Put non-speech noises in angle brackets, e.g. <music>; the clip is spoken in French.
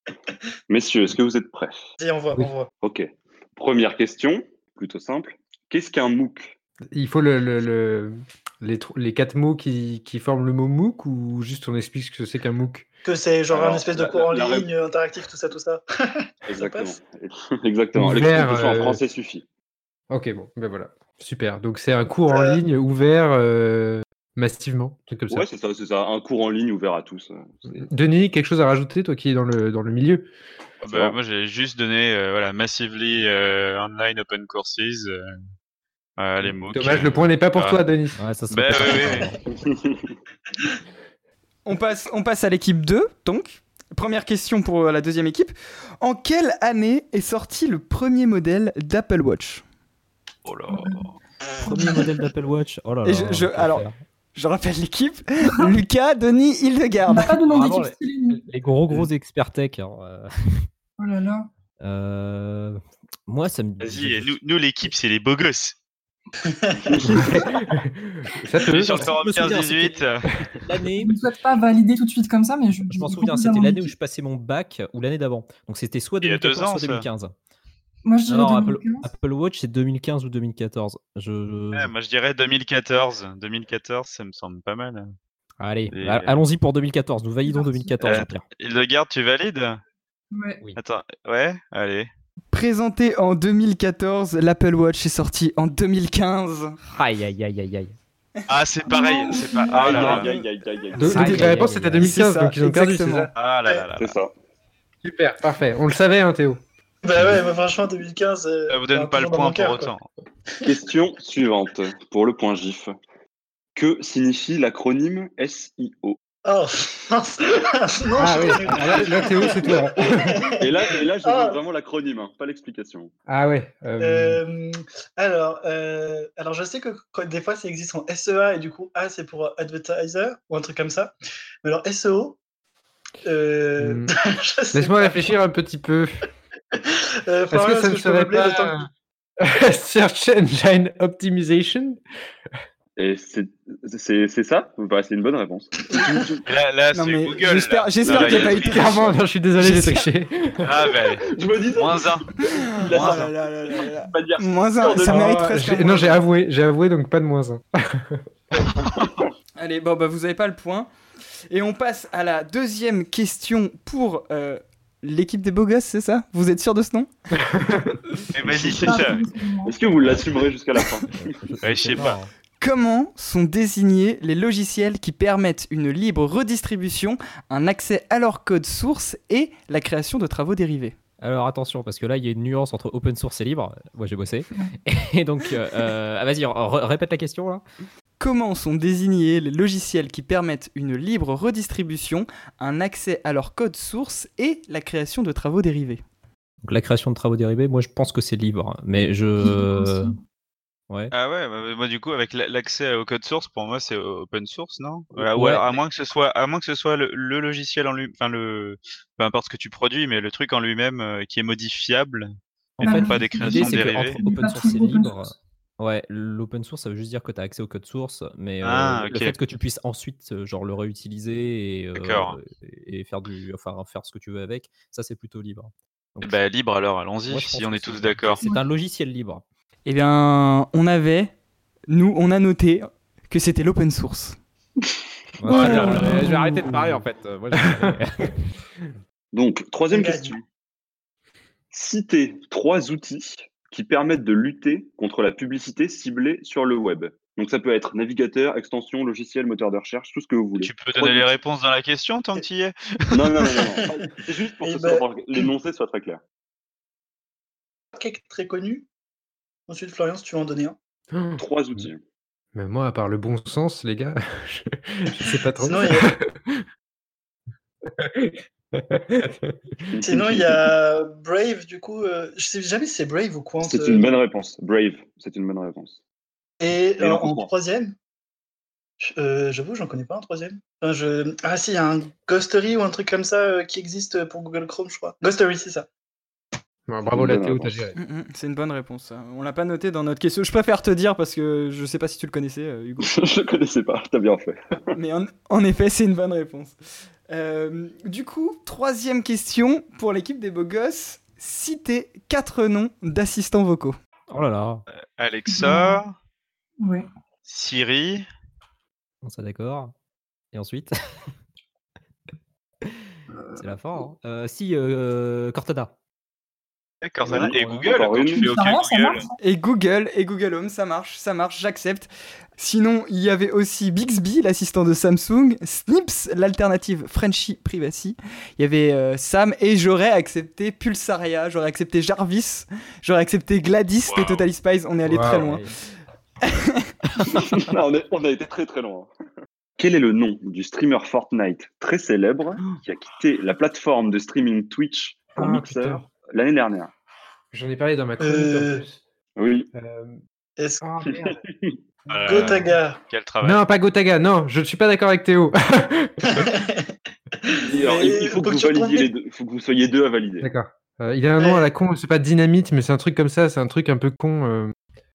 Messieurs, est-ce que vous êtes prêts Vas-y, on voit, Oui. on voit. Ok. Première question, plutôt simple. Qu'est-ce qu'un MOOC Il faut le, le- le- les, tro- les quatre mots qui, qui forment le mot MOOC ou juste on explique ce que c'est qu'un MOOC Que c'est genre Alors, un espèce de la- cours en la- la- ligne, euh, interactif, tout ça, tout ça. Exactement. Ah, passe <laughs> Exactement. Ouvert, L'explication euh, en français suffit. Ok, bon, ben voilà. Super. Donc c'est un cours en Euh. ligne ouvert euh, massivement, un truc comme ça. Ouais, c'est ça, c'est ça. Un cours en ligne ouvert à <laughs> tous. euh, c'est- Denis, quelque chose à rajouter, toi qui es dans le, dans le milieu Ah bah, moi, j'ai juste donné euh, voilà, Massively euh, Online Open Courses. euh, euh, les MOOC. Dommage, le point n'est pas pour Ah. toi, Denis. Ouais, ça serait Ben pas oui, sympa, oui. hein. On passe, on passe à l'équipe 2, donc. Première question pour euh, la deuxième équipe. En quelle année est sorti le premier modèle d'Apple Watch Premier modèle d'Apple Watch. Oh là là. Et je- je- alors, je rappelle <laughs> l'équipe Lucas, Denis, Hildegarde. Vraiment, <laughs> les, les gros gros experts tech. hein, euh. Oh là là. Euh, moi, ça me. Vas-y, et nous, nous, l'équipe, c'est les <laughs> beaux gosses. Ça, Je te- suis sur le forum me souviens, 15-18. L'année. Je ne souhaite pas valider tout de suite comme ça, mais je. Je m'en souviens, c'était l'année où je passais mon bac ou l'année d'avant. Donc c'était soit Il y a deux 2014 ans, soit ça. 2015. Moi, je dirais Non, non, 2015. Apple, Apple Watch c'est 2015 ou 2014. Je... Ouais, moi, je dirais 2014. 2014, ça me semble pas mal. Allez, Et- a- allons-y pour 2014. Nous validons 2014. Euh, Jean-Pierre. Hildegarde, tu valides Attends, ouais Allez. Présenté en 2014, l'Apple Watch est sorti en 2015. Aïe, aïe, aïe, aïe, aïe. Ah, c'est pareil. C'est pas... Ah Aïe, là là. aïe, aïe, aïe, aïe, aïe. De- Aïe, la aïe, réponse aïe, c'était aïe. 2015, C'est ça, donc ils ont perdu, c'est exactement. ça Ah là là là. C'est ça. Super, parfait. On le savait, hein, Théo. Bah ouais, mais franchement, 2015. euh, Ça vous donne un pas le tour dans point mon pour cœur, autant. Question suivante pour le point GIF. Que signifie l'acronyme SIO quoi. Oh, <laughs> mince. non, Ah je- oui, Ah, là, là, Théo, c'est toi. hein. Et là, et là je Ah. veux vraiment l'acronyme, hein, pas l'explication. Ah ouais. euh, Euh, alors, euh, alors, je sais que quand- des fois ça existe en SEA et du coup E A c'est pour advertiser ou un truc comme ça. Mais alors SEO, euh, Hmm. <laughs> je sais Laisse-moi pas. réfléchir un petit peu. Euh, Est-ce Florian, que ça je ne peux serait meubler le temps pas euh, <laughs> Search Engine <laughs> Optimization Et c'est c'est- c'est ça Vous me paraissez une bonne réponse. Et Là, là Ah, c'est Non, mais Google. j'espère- là. j'espère Là, qu'il y a il pas eu de triche. Clairement, non, je suis désolé, j'ai triché. Ah, ben, je me dis, moins un. il a Moins ça. un. pas dire. Moins un, ça Non, mérite presque. j'ai- un Non, moins. j'ai avoué, j'ai avoué, donc pas de moins 1. Allez, bon, bah vous avez pas le point. Et on passe à la deuxième question pour euh, l'équipe des beaux gosses, c'est ça Vous êtes sûr de ce nom Mais vas-y, c'est Ah, ça. excusez-moi. Est-ce que vous l'assumerez jusqu'à la fin Ouais, je sais pas. Comment sont désignés les logiciels qui permettent une libre redistribution, un accès à leur code source et la création de travaux dérivés Alors attention, parce que là, il y a une nuance entre open source et libre. Moi, j'ai bossé. <laughs> Et donc, euh, euh, ah, vas-y, re- répète la question là. Comment sont désignés les logiciels qui permettent une libre redistribution, un accès à leur code source et la création de travaux dérivés Donc, la création de travaux dérivés, moi, je pense que c'est libre. Mais je. Ouais. Ah ouais, bah, bah, moi du coup avec la- l'accès au code source, pour moi c'est open source, non Ouais, Ouais. Ou alors, à moins que ce soit, à moins que ce soit le, le logiciel en lui, enfin le, peu importe ce que tu produis, mais le truc en lui-même euh, qui est modifiable. En et fait, donc pas des Bah, L'idée, créations c'est que dérivées. entre Mais open pas source tout et open libre, euh, source. ouais, l'open source, ça veut juste dire que tu as accès au code source, mais euh, Ah, le ok. fait que tu puisses ensuite euh, genre, le réutiliser et, euh, D'accord. et faire, du, enfin, faire ce que tu veux avec, ça, c'est plutôt libre. Donc, Eh ben, libre alors, allons-y, moi, je pense si on que est tous c'est- d'accord. C'est un logiciel libre. Eh bien, on avait, nous, on a noté que c'était l'open source. Oh Voilà, Ouais. alors, euh, je vais arrêter de parler en fait. Euh, moi, <laughs> j'ai- Donc, troisième Gagne. question. Citez trois outils qui permettent de lutter contre la publicité ciblée sur le web. Donc, ça peut être navigateur, extension, logiciel, moteur de recherche, tout ce que vous voulez. Tu peux donner les réponses dans la question tant que tu y es <laughs> Non, non, non, non. non. C'est juste pour Eh que ben- soit- l'énoncé soit très clair. Quelqu'un de très connu. Ensuite, Florian, si tu veux en donner un. Trois outils. Mm. Mais moi, à part le bon sens, les gars, <laughs> je, je sais pas trop. Sinon, il y a, sinon, il y a Brave, du coup. euh, je sais jamais si c'est Brave ou Quant. C'est euh, une bonne réponse. Brave, c'est une bonne réponse. <laughs> Et Et euh, le en concours. troisième, je- euh, j'avoue, j'en connais pas un troisième. Enfin, je... Ah si, il y a un Ghostery ou un truc comme ça euh, qui existe pour Google Chrome, je crois. Ghostery, c'est ça. Bon, bravo, la Bonne Théo, t'as réponse. géré. Mm, mm, C'est une bonne réponse. ça. On l'a pas noté dans notre question. Je préfère te dire parce que je sais pas si tu le connaissais, euh, Hugo. je connaissais pas, t'as bien fait. <laughs> Mais en, en effet, c'est une bonne réponse. Euh, du coup, troisième question pour l'équipe des beaux gosses. Citez quatre noms d'assistants vocaux. oh là là, Alexa, Ouais. Siri, on ça d'accord. Et ensuite <laughs> C'est la fin. hein. Euh, si, euh, Cortana. et Cortana Oui, et on a Google. encore Quand une. tu fais OK Ça marche, ça Google. marche. Et Google, et Google Home, ça marche, ça marche, j'accepte. Sinon, il y avait aussi Bixby, l'assistant de Samsung, Snips, l'alternative Frenchy Privacy. Il y avait euh, Sam et j'aurais accepté Pulsaria, j'aurais accepté Jarvis, j'aurais accepté Gladys des Wow. Total Spies. On est allé Wow. très loin. Non, on, est- on a été très très loin. Quel est le nom du streamer Fortnite très célèbre qui a quitté la plateforme de streaming Twitch pour Oh. Ah, Mixer putain. l'année dernière J'en ai parlé dans ma chronique Euh, en plus. Oui, Euh, Est-ce merde. Euh, Gotaga. Quel Ah travail. Non, pas Gotaga, non, je ne suis pas d'accord avec <laughs> Théo. Et alors, il il faut, faut que que, vous tu validiez les deux. faut que vous soyez deux à valider. D'accord. Euh, il a un nom Eh. à la con, c'est pas Dynamite, mais c'est un truc comme ça, c'est un truc un peu con. euh.